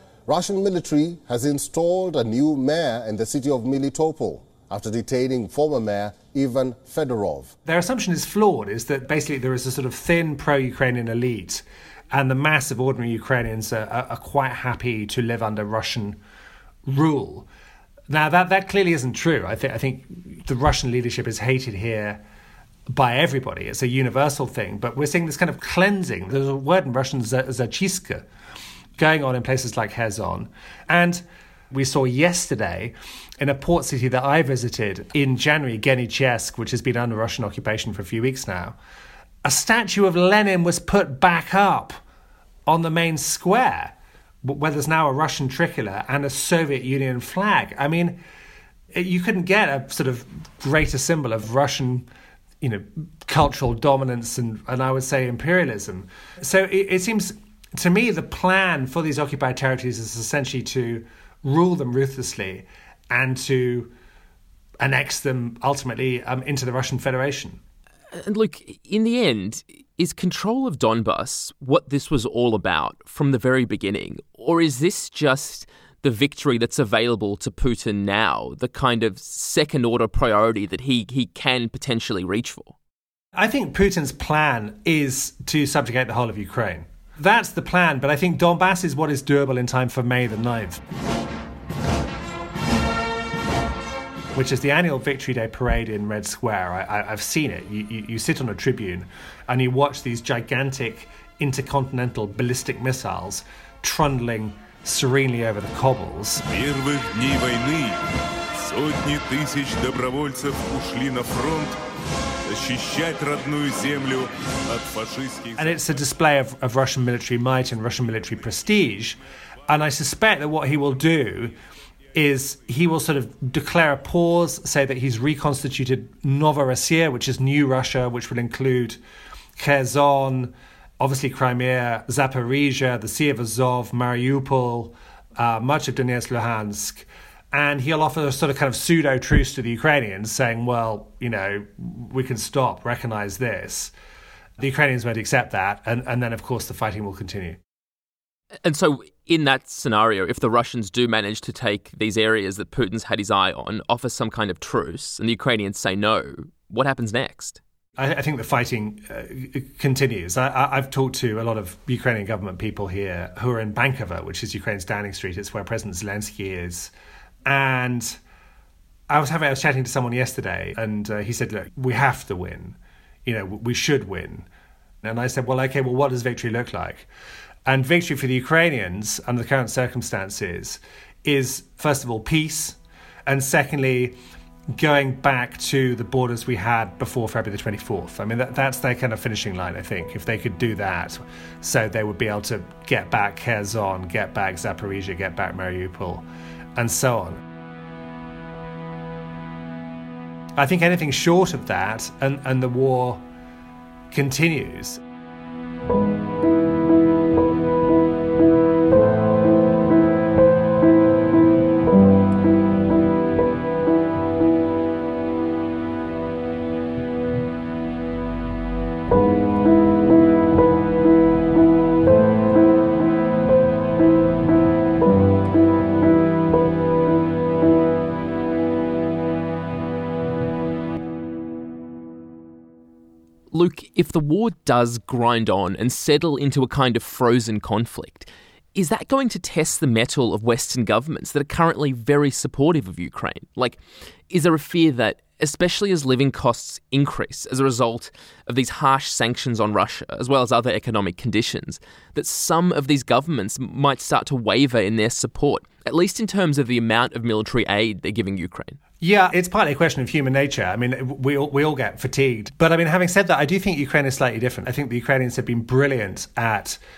Russian military has installed a new mayor in the city of Melitopol after detaining former mayor Ivan Fedorov. Their assumption is flawed, is that basically there is a sort of thin pro-Ukrainian elite and the mass of ordinary Ukrainians are, are, quite happy to live under Russian rule. Now that that clearly isn't true. I think I think the Russian leadership is hated here by everybody. It's a universal thing. But we're seeing this kind of cleansing. There's a word in Russian, zachistka, going on in places like Kherson. And we saw yesterday in a port city that I visited in January, Genichyevsk, which has been under Russian occupation for a few weeks now, a statue of Lenin was put back up on the main square, where there's now a Russian tricolour and a Soviet Union flag. I mean, you couldn't get a sort of greater symbol of Russian you know, cultural dominance and, and I would say imperialism. So it, it seems to me the plan for these occupied territories is essentially to rule them ruthlessly and to annex them ultimately um, into the Russian Federation. And look, in the end, is control of Donbass what this was all about from the very beginning? Or is this just the victory that's available to Putin now, the kind of second order priority that he, he can potentially reach for? I think Putin's plan is to subjugate the whole of Ukraine. That's the plan, but I think Donbass is what is doable in time for May the 9th. which is the annual Victory Day parade in Red Square. I, have seen it. You, you, you sit on a tribune and you watch these gigantic intercontinental ballistic missiles trundling serenely over the cobbles. Сотни тысяч добровольцев ушли на фронт and it's a display of, of Russian military might and Russian military prestige. And I suspect that what he will do is he will sort of declare a pause, say that he's reconstituted Novorossiya, which is new Russia, which will include Kherson, obviously Crimea, Zaporizhia, the Sea of Azov, Mariupol, uh, much of Donetsk, Luhansk. And he'll offer a sort of kind of pseudo truce to the Ukrainians, saying, well, you know, we can stop, recognize this. The Ukrainians won't accept that. And, and then, of course, the fighting will continue. And so, in that scenario, if the Russians do manage to take these areas that Putin's had his eye on, offer some kind of truce, and the Ukrainians say no, what happens next? I, I think the fighting uh, continues. I, have talked to a lot of Ukrainian government people here who are in Bankova, which is Ukraine's Downing Street. It's where President Zelensky is. And I was having, I was chatting to someone yesterday, and uh, he said, "Look, we have to win. You know, we should win." And I said, "Well, okay. Well, what does victory look like?" And victory for the Ukrainians under the current circumstances is, first of all, peace, and secondly, going back to the borders we had before February the 24th. I mean, that, that's their kind of finishing line, I think, if they could do that. So they would be able to get back Kherson, get back Zaporizhia, get back Mariupol, and so on. I think anything short of that, and, and the war continues. The war does grind on and settle into a kind of frozen conflict, is that going to test the mettle of Western governments that are currently very supportive of Ukraine? Like, is there a fear that, especially as living costs increase as a result of these harsh sanctions on Russia, as well as other economic conditions, that some of these governments might start to waver in their support, at least in terms of the amount of military aid they're giving Ukraine? Yeah, it's partly a question of human nature. I mean, we all, we all get fatigued. But I mean, having said that, I do think Ukraine is slightly different. I think the Ukrainians have been brilliant at